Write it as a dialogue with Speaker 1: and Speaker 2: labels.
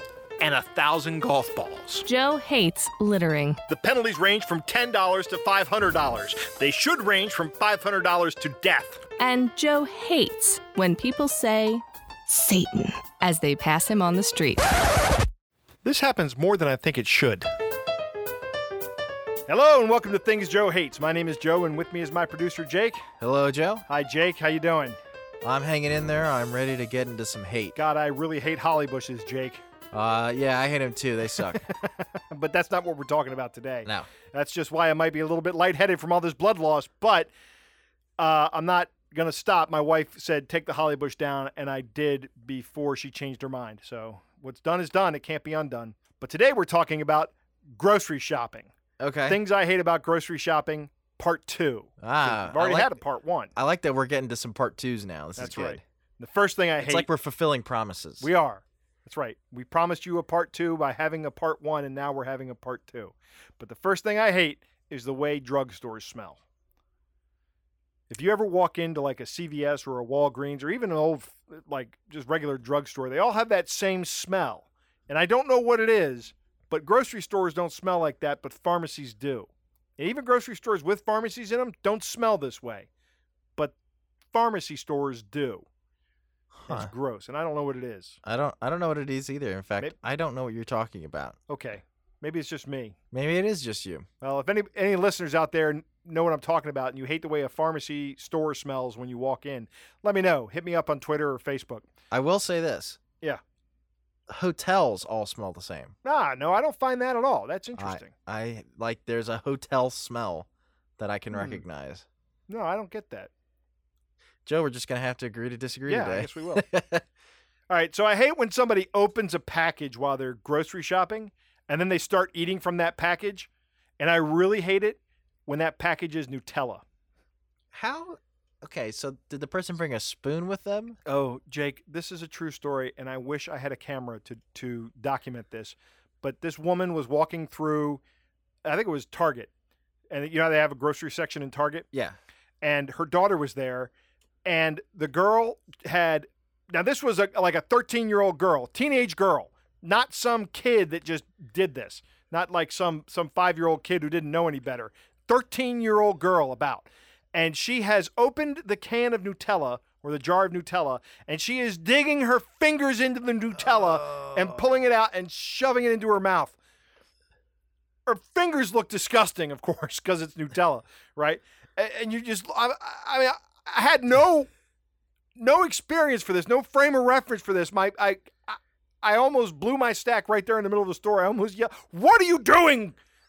Speaker 1: and a thousand golf balls.
Speaker 2: Joe hates littering.
Speaker 1: The penalties range from $10 to $500. They should range from $500 to death.
Speaker 2: And Joe hates when people say, Satan, as they pass him on the street.
Speaker 1: This happens more than I think it should. Hello and welcome to Things Joe Hates. My name is Joe and with me is my producer Jake.
Speaker 3: Hello, Joe.
Speaker 1: Hi Jake, how you doing?
Speaker 3: I'm hanging in there. I'm ready to get into some hate.
Speaker 1: God, I really hate holly bushes, Jake.
Speaker 3: Uh, yeah, I hate them too. They suck.
Speaker 1: But that's not what we're talking about today.
Speaker 3: no.
Speaker 1: That's just why I might be a little bit lightheaded from all this blood loss, but uh, I'm not going to stop. My wife said, take the holly bush down, and I did before she changed her mind. So what's done is done. It can't be undone. But today we're talking about grocery shopping.
Speaker 3: Okay.
Speaker 1: Things I hate about grocery shopping, part two.
Speaker 3: ah,
Speaker 1: We've already
Speaker 3: I like,
Speaker 1: had a part one.
Speaker 3: I like that we're getting to some part twos now. This is
Speaker 1: That's
Speaker 3: good.
Speaker 1: right. The first thing I
Speaker 3: It's
Speaker 1: hate.
Speaker 3: like we're fulfilling promises.
Speaker 1: We are. That's right. We promised you a part two by having a part one, and now we're having a part two. But the first thing I hate is the way drugstores smell. If you ever walk into like a CVS or a Walgreens or even an old, like just regular drugstore, they all have that same smell. And I don't know what it is, but grocery stores don't smell like that, but pharmacies do. And even grocery stores with pharmacies in them don't smell this way, but pharmacy stores do.
Speaker 3: Huh.
Speaker 1: It's gross, and I don't know what it is.
Speaker 3: I don't. I don't know what it is either. In fact,
Speaker 1: Mayb-
Speaker 3: I don't know what you're talking about.
Speaker 1: Okay, maybe it's just me.
Speaker 3: Maybe it is just you.
Speaker 1: Well, if any any listeners out there kn- know what I'm talking about, and you hate the way a pharmacy store smells when you walk in, let me know. Hit me up on Twitter or Facebook.
Speaker 3: I will say this.
Speaker 1: Yeah.
Speaker 3: Hotels all smell the same.
Speaker 1: Nah, no, I don't find that at all. That's interesting.
Speaker 3: I like. There's a hotel smell that I can
Speaker 1: Hmm.
Speaker 3: recognize.
Speaker 1: no, I don't get that.
Speaker 3: Joe, we're just gonna have to agree to disagree
Speaker 1: Yeah, I
Speaker 3: today.
Speaker 1: guess we will. All right, so I hate when somebody opens a package while they're grocery shopping and then they start eating from that package. And I really hate it when that package is Nutella.
Speaker 3: How? Okay, so did the person bring a spoon with them?
Speaker 1: Oh, Jake, this is a true story, and I wish I had a camera to to document this. But this woman was walking through, I think it was Target, and you know how they have a grocery section in Target,
Speaker 3: Yeah.
Speaker 1: and her daughter was there, and the girl had. Now this was a, like a 13 year old girl, teenage girl, not some kid that just did this, not like some some five year old kid who didn't know any better. 13 year old girl about, and she has opened the can of Nutella or the jar of Nutella, and she is digging her fingers into the Nutella and pulling it out and shoving it into her mouth. Her fingers look disgusting, of course, because it's Nutella, right? A- And, you just, I, I mean, I had no, no experience for this, no frame of reference for this. My, I, I, I almost blew my stack right there in the middle of the store. I almost yelled, "What are you doing?